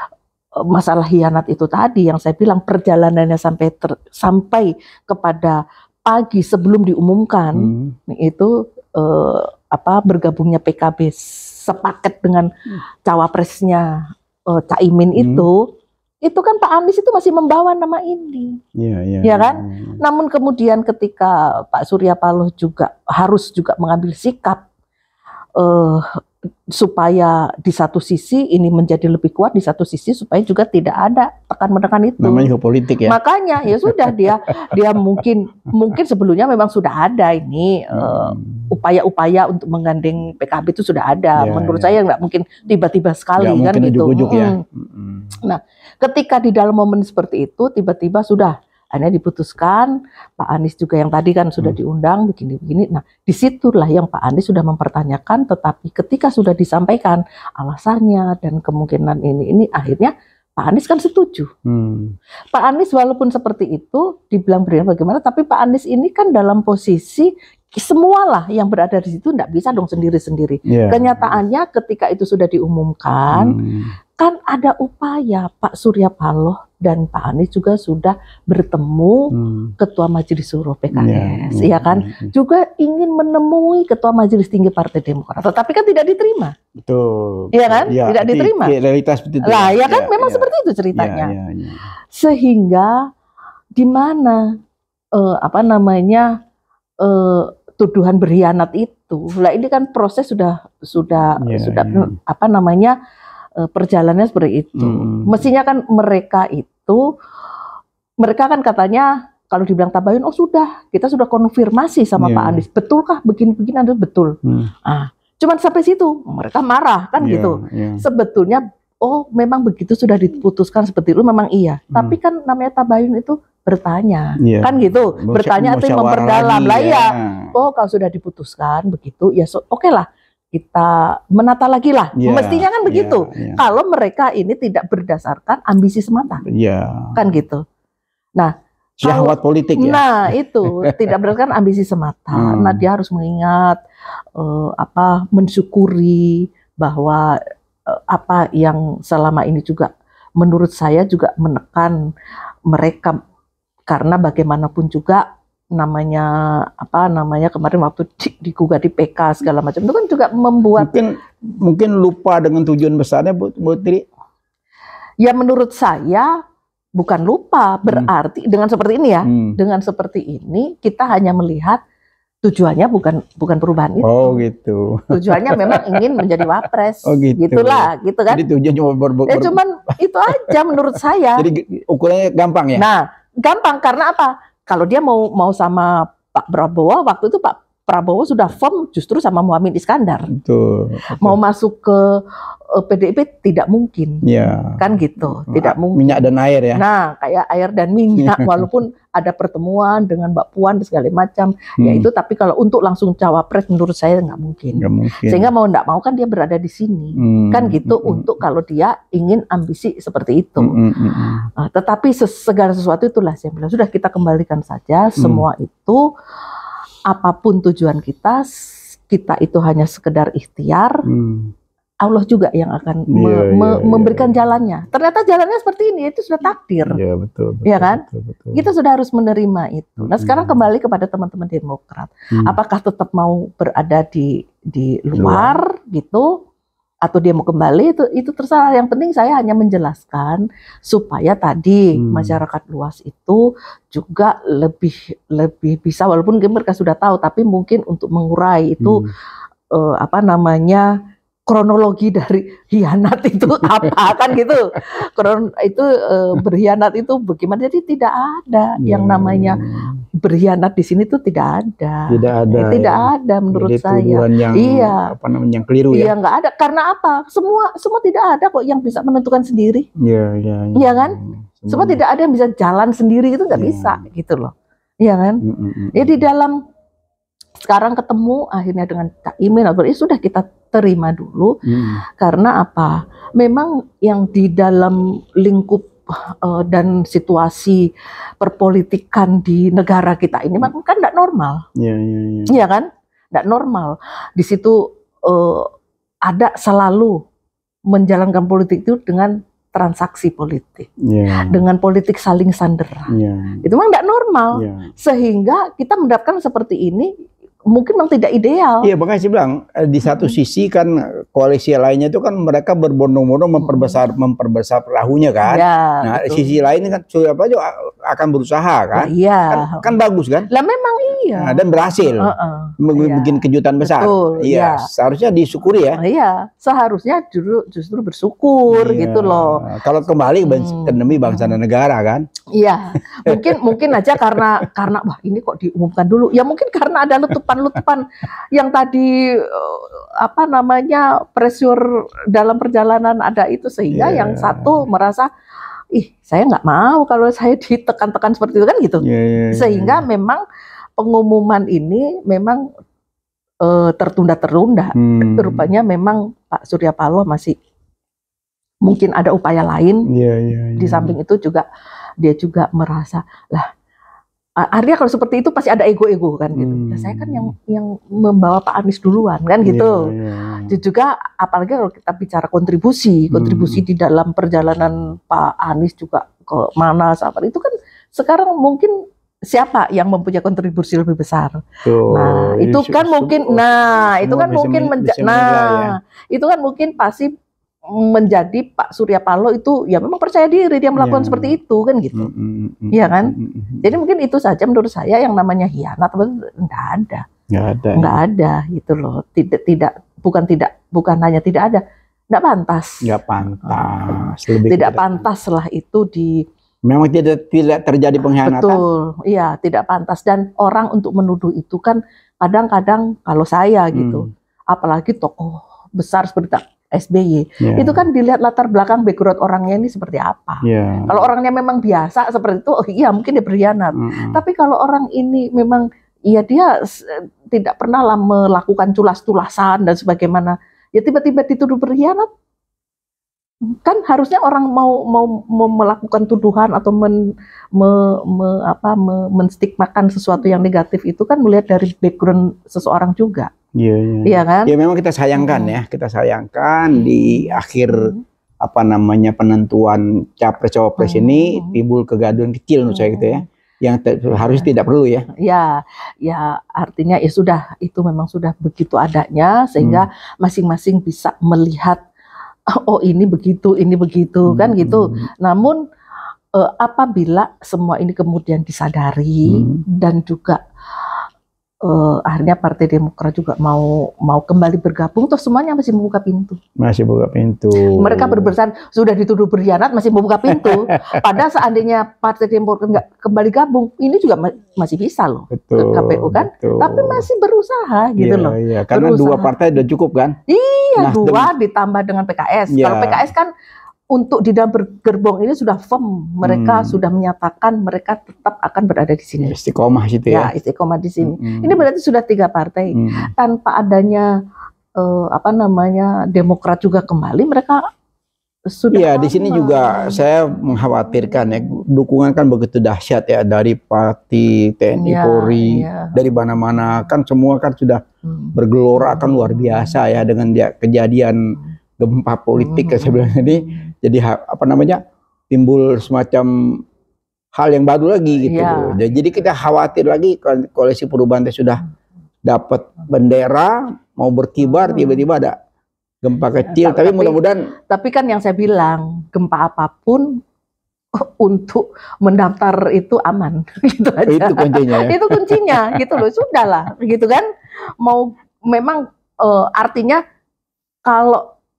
masalah hianat itu tadi yang saya bilang perjalanannya sampai ter- sampai kepada pagi sebelum diumumkan Hmm. itu eh, apa bergabungnya PKB sepaket dengan cawapresnya eh, Caimin Hmm. itu itu kan Pak Anies itu masih membawa nama ini. Iya, iya. Iya kan? iya. Namun kemudian ketika Pak Surya Paloh juga harus juga mengambil sikap eh, supaya di satu sisi ini menjadi lebih kuat, di satu sisi supaya juga tidak ada tekan menekan itu. Namanya juga politik ya. Makanya ya sudah dia dia mungkin mungkin sebelumnya memang sudah ada ini eh, Hmm. upaya-upaya untuk menggandeng PKB itu sudah ada. Ya, Menurut ya. saya nggak mungkin tiba-tiba sekali Nggak kan mungkin gitu. ujuk-ujuk ya. Mm-mm. Hmm. Ketika di dalam momen seperti itu tiba-tiba sudah akhirnya diputuskan Pak Anies juga yang tadi kan sudah Hmm. diundang begini-begini. Nah di situlah yang Pak Anies sudah mempertanyakan, tetapi ketika sudah disampaikan alasannya dan kemungkinan ini ini akhirnya Pak Anies kan setuju. Hmm. Pak Anies walaupun seperti itu dibilang berian bagaimana, tapi Pak Anies ini kan dalam posisi semualah yang berada di situ tidak bisa dong sendiri-sendiri. Iya. Kenyataannya ketika itu sudah diumumkan, Hmm. Kan ada upaya Pak Surya Paloh dan Pak Anies juga sudah bertemu Hmm. Ketua Majelis Suro PKS, iya, ya kan? iya. Juga ingin menemui Ketua Majelis Tinggi Partai Demokrat, tetapi kan tidak diterima. Betul. Iya kan? Iya, Tidak diterima. itu Realitas seperti itu. Lah, ya kan Iya, memang iya. seperti itu ceritanya. iya, iya. Sehingga di mana eh, apa namanya eh, tuduhan berkhianat itu. Lah ini kan proses sudah sudah Iya, sudah iya. apa namanya perjalanannya seperti itu. Mm. Mestinya kan mereka itu mereka kan katanya kalau dibilang tabayun oh sudah kita sudah konfirmasi sama Iya. Pak Anies betulkah begini-begini ada betul. Hmm. Cuman sampai situ mereka marah kan Iya, gitu. iya. Sebetulnya oh memang begitu sudah diputuskan seperti itu memang iya. Hmm. Tapi kan namanya tabayun itu bertanya. Iya. Kan gitu. Bertanya musyawarah memperdalam lah ya. ya. Oh kalau sudah diputuskan begitu ya so- oke lah kita menata lagi lah. Iya, Mestinya kan begitu. Iya, Kalau mereka ini tidak berdasarkan ambisi semata Iya. kan gitu. Syahwat politik ya. Nah itu tidak berdasarkan ambisi semata. Hmm. Nah dia harus mengingat eh, apa mensyukuri bahwa eh, apa yang selama ini juga menurut saya juga menekan mereka karena bagaimanapun juga namanya apa namanya kemarin waktu di, digugat di PK segala macam itu kan juga membuat Mungkin mungkin lupa dengan tujuan besarnya Bu, Bu Tri. ya menurut saya bukan lupa berarti dengan seperti ini ya Hmm. dengan seperti ini kita hanya melihat tujuannya bukan bukan perubahan itu. Oh gitu. Tujuannya memang ingin menjadi wapres. Oh, gitu. Gitulah, gitu kan. Jadi tujuan cuma ber, ber- Ya cuman itu aja menurut saya. jadi ukurannya gampang ya. Nah, gampang karena apa? Kalau dia mau mau sama Pak Prabowo waktu itu Pak Prabowo sudah firm justru sama Muhammad Iskandar. Betul. Mau masuk ke PDIP tidak mungkin. Ya. Kan gitu, tidak mungkin. Minyak dan air ya. Nah, kayak air dan minyak, walaupun ada pertemuan dengan Mbak Puan dan segala macam, ya Hmm, itu. Tapi kalau untuk langsung cawapres, menurut saya nggak mungkin. nggak mungkin. Sehingga mau nggak mau kan dia berada di sini, Hmm, kan gitu. hmm, Untuk kalau dia ingin ambisi seperti itu. hmm, hmm, hmm, hmm. Nah, tetapi segala sesuatu itulah saya bilang sudah kita kembalikan saja Hmm. semua itu apa pun tujuan kita, kita itu hanya sekedar ikhtiar. Hmm. Allah juga yang akan me- Iya, me- iya, memberikan iya. jalannya. Ternyata jalannya seperti ini, itu sudah takdir. Iya betul. betul Iya kan? Betul, betul. Kita sudah harus menerima itu. Nah, sekarang Hmm. kembali kepada teman-teman Demokrat. Hmm. Apakah tetap mau berada di di luar gitu atau dia mau kembali itu itu terserah. Yang penting saya hanya menjelaskan supaya tadi Hmm. masyarakat luas itu juga lebih lebih bisa walaupun mereka sudah tahu tapi mungkin untuk mengurai itu Hmm. eh, apa namanya kronologi dari hianat itu apa kan gitu. Kron itu eh, berkhianat itu bagaimana? Jadi tidak ada yang Ya. namanya berkhianat di sini tuh tidak ada. tidak ada. Eh, tidak ya. ada menurut Jadi saya. yang Iya. apa namanya yang keliru Iya ya. nggak ada. Karena apa? Semua semua tidak ada kok yang bisa menentukan sendiri. Iya, iya. Iya kan? Semua tidak ada yang bisa jalan sendiri itu nggak Iya. bisa gitu loh. Iya kan? Mm, mm, mm. Ya di dalam sekarang ketemu akhirnya dengan Cak Imin atau ya sudah kita terima dulu Mm, karena apa? Memang yang di dalam lingkup eh, dan situasi perpolitikan di negara kita ini memang kan tidak normal, Iya, iya, iya. iya kan? Tidak normal. Di situ eh, ada selalu menjalankan politik itu dengan transaksi politik, Iya. dengan politik saling sandera. Iya. Itu memang tidak normal. Iya. sehingga kita mendapatkan seperti ini mungkin memang tidak ideal. Iya, makanya saya bilang eh, di satu Hmm. sisi kan koalisi lainnya itu kan mereka berbondong-bondong memperbesar memperbesar perahunya kan. Ya, nah, betul. sisi lain kan Surya Paloh akan berusaha kan. Iya. Kan, kan bagus kan? Lah memang iya. Nah, dan berhasil. Heeh. Mem- iya. bikin kejutan besar. Betul, iya, iya. seharusnya disyukuri ya. Oh, iya, seharusnya justru justru bersyukur Iya. gitu loh. Kalau kembali Hmm. ke demi bangsa dan negara kan. Iya, mungkin mungkin aja karena karena wah ini kok diumumkan dulu. Ya mungkin karena ada letupan-letupan yang tadi eh, apa namanya pressure dalam perjalanan ada itu sehingga Iya. yang satu merasa ih saya nggak mau kalau saya ditekan-tekan seperti itu kan gitu. Iya, iya, iya. Sehingga memang pengumuman ini memang eh, tertunda-tertunda. Hmm. Rupanya memang Pak Surya Paloh masih mungkin ada upaya lain Iya, iya, iya. di samping itu juga dia juga merasa lah artinya kalau seperti itu pasti ada ego-ego kan gitu. Hmm. Lah, saya kan yang yang membawa Pak Anies duluan kan gitu. Iya, iya, iya. Dan juga apalagi kalau kita bicara kontribusi, kontribusi Hmm. di dalam perjalanan Pak Anies juga ke mana apa itu kan sekarang mungkin siapa yang mempunyai kontribusi lebih besar. Nah, itu su- kan mungkin semua nah, itu kan mungkin menja- bisa menilai ya. nah, itu kan mungkin pasti menjadi Pak Surya Paloh itu ya memang percaya diri dia melakukan Iya. seperti itu kan gitu. Mm, mm, mm, Iya kan? mm, mm. Jadi mungkin itu saja menurut saya yang namanya hianat enggak ada. nggak ada. Enggak ada gitu loh. Tidak tidak bukan tidak bukan hanya tidak ada. Enggak pantas. Nggak pantas. Lebih Tidak pantas lah itu di Memang tidak tidak terjadi pengkhianatan. betul. Iya, tidak pantas dan orang untuk menuduh itu kan kadang-kadang kalau saya gitu, Hmm, apalagi tokoh besar seperti SBY, iya. itu kan dilihat latar belakang background orangnya ini seperti apa. Iya. Kalau orangnya memang biasa seperti itu, oh iya mungkin dia berkhianat. Mm, mm. Tapi kalau orang ini memang ya dia s- tidak pernah lah melakukan culas-culasan dan sebagaimana, ya tiba-tiba dituduh berkhianat, kan harusnya orang mau mau, mau melakukan tuduhan atau men, me- me- apa, me- menstigmakan sesuatu yang negatif itu kan melihat dari background seseorang juga, Iya, iya. iya kan? Ya memang kita sayangkan Hmm. ya, kita sayangkan di akhir Hmm. apa namanya penentuan capres cawapres Hmm. ini timbul kegaduhan kecil menurut saya gitu ya, yang te- harus tidak perlu ya. Ya, ya artinya ya sudah itu memang sudah begitu adanya sehingga Hmm. masing-masing bisa melihat oh ini begitu, ini begitu kan gitu. Hmm. Namun eh, apabila semua ini kemudian disadari Hmm. dan juga eh, akhirnya Partai Demokrat juga mau mau kembali bergabung, toh semuanya masih membuka pintu. Masih buka pintu. Mereka berbesan sudah dituduh berkhianat masih membuka pintu. Padahal seandainya Partai Demokrat nggak kembali gabung, ini juga ma- masih bisa loh. betul, ke KPU kan, betul. Tapi masih berusaha gitu Iya, loh. Iya, karena Berusaha. dua partai udah cukup kan. Iya Nasdem. dua ditambah dengan PKS. Iya. Kalau PKS kan untuk di dalam gerbong ini sudah firm, mereka Hmm. sudah menyatakan mereka tetap akan berada di sini. Istiqomah situ Ya, ya. istiqomah di sini. Mm-mm. Ini berarti sudah tiga partai Mm. tanpa adanya eh, apa namanya Demokrat juga kembali, mereka sudah. Iya, di sini juga saya mengkhawatirkan ya dukungan kan begitu dahsyat ya dari parti TNI Iya, Polri iya. dari mana-mana kan semua kan sudah Hmm. bergelora kan luar biasa ya dengan dia kejadian gempa politik Hmm. ya saya bilang tadi jadi apa namanya timbul semacam hal yang baru lagi gitu Iya. loh. Jadi kita khawatir lagi ko- koalisi perubahan teh sudah dapat bendera mau berkibar Hmm. tiba-tiba ada gempa kecil tapi- tapi mudah-mudahan Tapi kan yang saya bilang gempa apa pun untuk mendaftar itu aman gitu aja. itu kuncinya ya. itu kuncinya gitu loh sudah lah gitu kan mau memang eh, artinya kalau